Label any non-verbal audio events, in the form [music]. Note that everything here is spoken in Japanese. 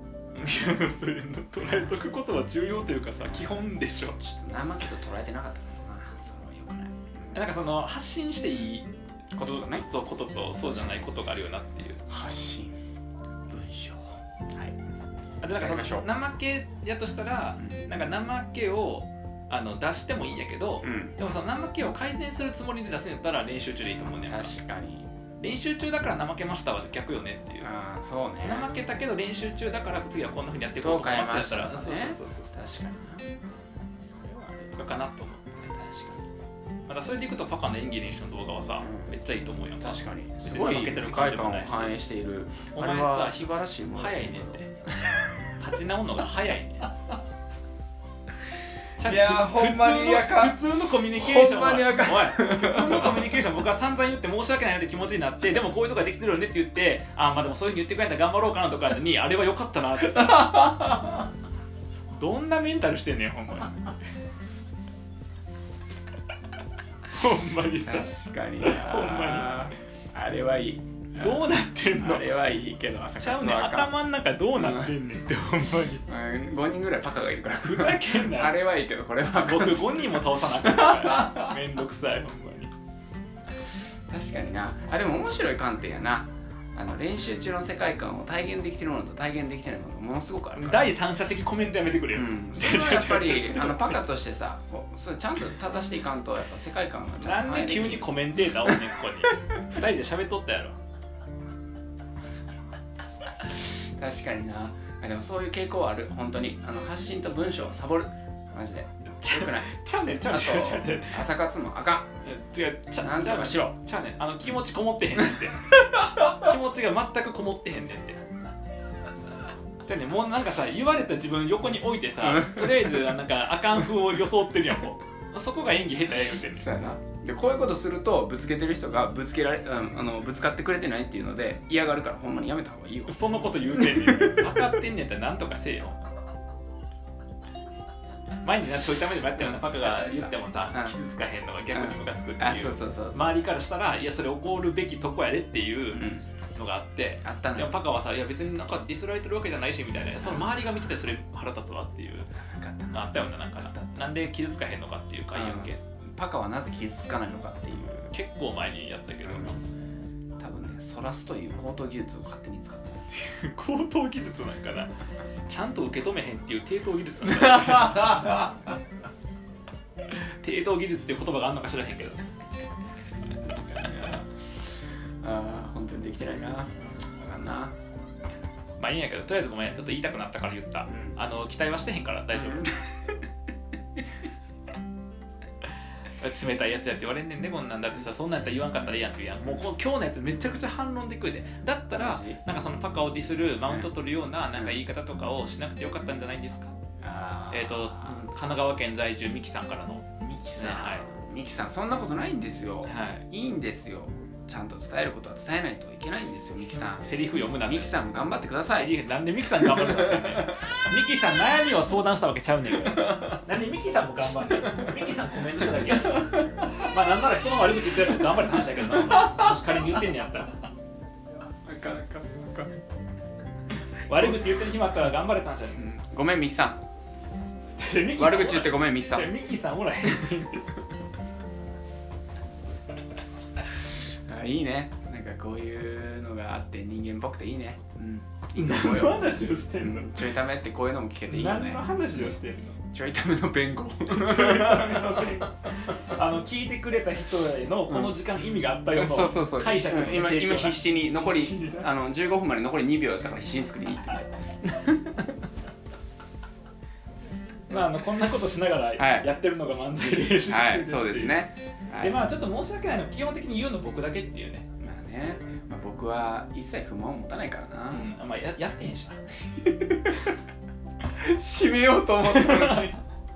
うん、いやそれ捉えとくことは重要というかさ基本でしょちょっと怠けと捉えてなかったからなそれはよくないなんかその発信していいこととねそうこととそうじゃないことがあるよなっていう発信文章はいあでなんかそやりましょのう怠けやとしたらなんか怠けをあの出してもいいんやけど、うんでもその怠けを改善するつもりで出すんやったら練習中でいいと思うねんな確かに練習中だから怠けましたは逆よねっていうああそうね怠けたけど練習中だから次はこんなふうにやっていこうと思いますやったら、どそうう変えましたそうそうそう確かになそれはあるとかかなと思ってね確またそれでいくとパカの演技練習の動画はさ、うんめっちゃいいと思うよかに確かに別にすご怠けいてる感世界じ観もをないし反映しているお前あれさは素晴らしいものだ早いねんって立ち直るのが早いね [laughs] んいやーほんまにあかん普通の普通のコミュニケーションはほんまにあかんおい普通のコミュニケーション僕は散々言って申し訳ないなって気持ちになってでもこういうとこができてるよねって言ってあーまあでもそういうふうに言ってくれたら頑張ろうかなとかにあれは良かったなってさどんなメンタルしてんねんほんまにほんまにさ確かになほんまあれはいいどうなってんあのれはいいけど朝ちゃ活うねんはあかん頭の中どうなってんねんってほんまにうん5人ぐらいパカがいるからふざけんなよあれはいいけどこれはあかん僕5人も倒さなあかったからめんどくさいほんまに確かになあでも面白い観点やなあの練習中の世界観を体現できてるものと体現できてないものがものすごくあるから第三者的コメントやめてくれうよ、ん、それはやっぱ違う違うり [laughs] 違うあのパカとしてさこうそれちゃんと正していかんとやっぱ世界観がちゃんなとんで急にコメンテーターをねんここに二人で喋っとったやろ確かになあでもそういう傾向はある本当にあの発信と文章はサボるマジでよちゃくないちゃうねんちゃうあね [laughs] んとちゃうねんちゃうねん朝活もあか違うちゃんなんちとゃうねかんしろちゃうねんあの気持ちこもってへんねん [laughs] って気持ちが全くこもってへんねんってじゃうねんもうなんかさ言われた自分横に置いてさとりあえずなんかあかん風を装ってるやんもうそこが演技下手や言うてんねんそうやなでこういうことするとぶつけてる人がぶつけられ、うん、あのぶつかってくれてないっていうので嫌がるからほんまにやめた方がいいよそのこと言うてんねん分かってんねんったらなんとかせえよ前になちょいためでもやったようなパカが言ってもさうん傷つかへんのが逆にムカつくってあいそううそうそうそう、、周りからしたらいやそれ怒るべきとこやでっていううんのがあってあったねでもパカはさいや別になんかディスられてるわけじゃないしみたいなその周りが見ててそれ腹立つわっていうなかったなあったようななんかななんで傷つかへんのかっていう回やっけパカはなぜ傷つかないのかっていう結構前にやったけど多分ねそらすという高等技術を勝手に使っ [laughs] てる [laughs] 高等技術なんかなちゃんと受け止めへんっていう低等技術なんかな低等技術っていう言葉があんのか知らへんけどああ本当にできてないなあかんなまあいいんやけどとりあえずごめんちょっと言いたくなったから言った、んあの期待はしてへんから大丈夫、冷たいやつやって言われんねんねこんなんだってさそんなんやったら言わんかったらいいやんって言うやんもうこ今日のやつめちゃくちゃ反論でくれてだったらマジなんかそのパカをディスるマウント取るようななんか言い方とかをしなくてよかったんじゃないんですかあえっ、と神奈川県在住ミキさんからのミキさん、ねはミキさんそんなことないんですよはいいいんですよちゃんと伝えることは伝えないといけないんですよミキさんセリフ読むなんてミキさんも頑張ってくださセいリフなんでミキさん頑張るんだろうねミキさん悩みを相談したわけちゃうねんからなんでミキさんも頑張るミキさんコメントしただけやんまあなんなら人の悪口言ってるやつ頑張る話やけどなもし仮に言ってんねやったら悪口言ってる暇あったら頑張れって話やねんうんごめんミキさん違うミキさん悪口言ってごめんミキさじゃあんミキさんおらへんあいいねなんかこういうのがあって人間っぽくていいねうんいいと思う何のよ話をしてんのちょいためってこういうのも聞けていいよ何ねの話をしてんの [laughs] ちょいための弁護あの聞いてくれた人へのこの時間意味があったよ [laughs] そうのそうそう解釈のうん今今必死に [laughs] 残り必死になあの15分まで残り2秒だったから必死に作りに [laughs] 行ってみまああのこんなことしながらはいやってるのが漫才練習中たはいそうですねっていうはでいままあちょっと申し訳ないのは基本的に言うの僕だけっていうね、あね、まあ、僕は一切不満を持たないからな、うん、まあややってへんし [laughs] な締めようと思ったのに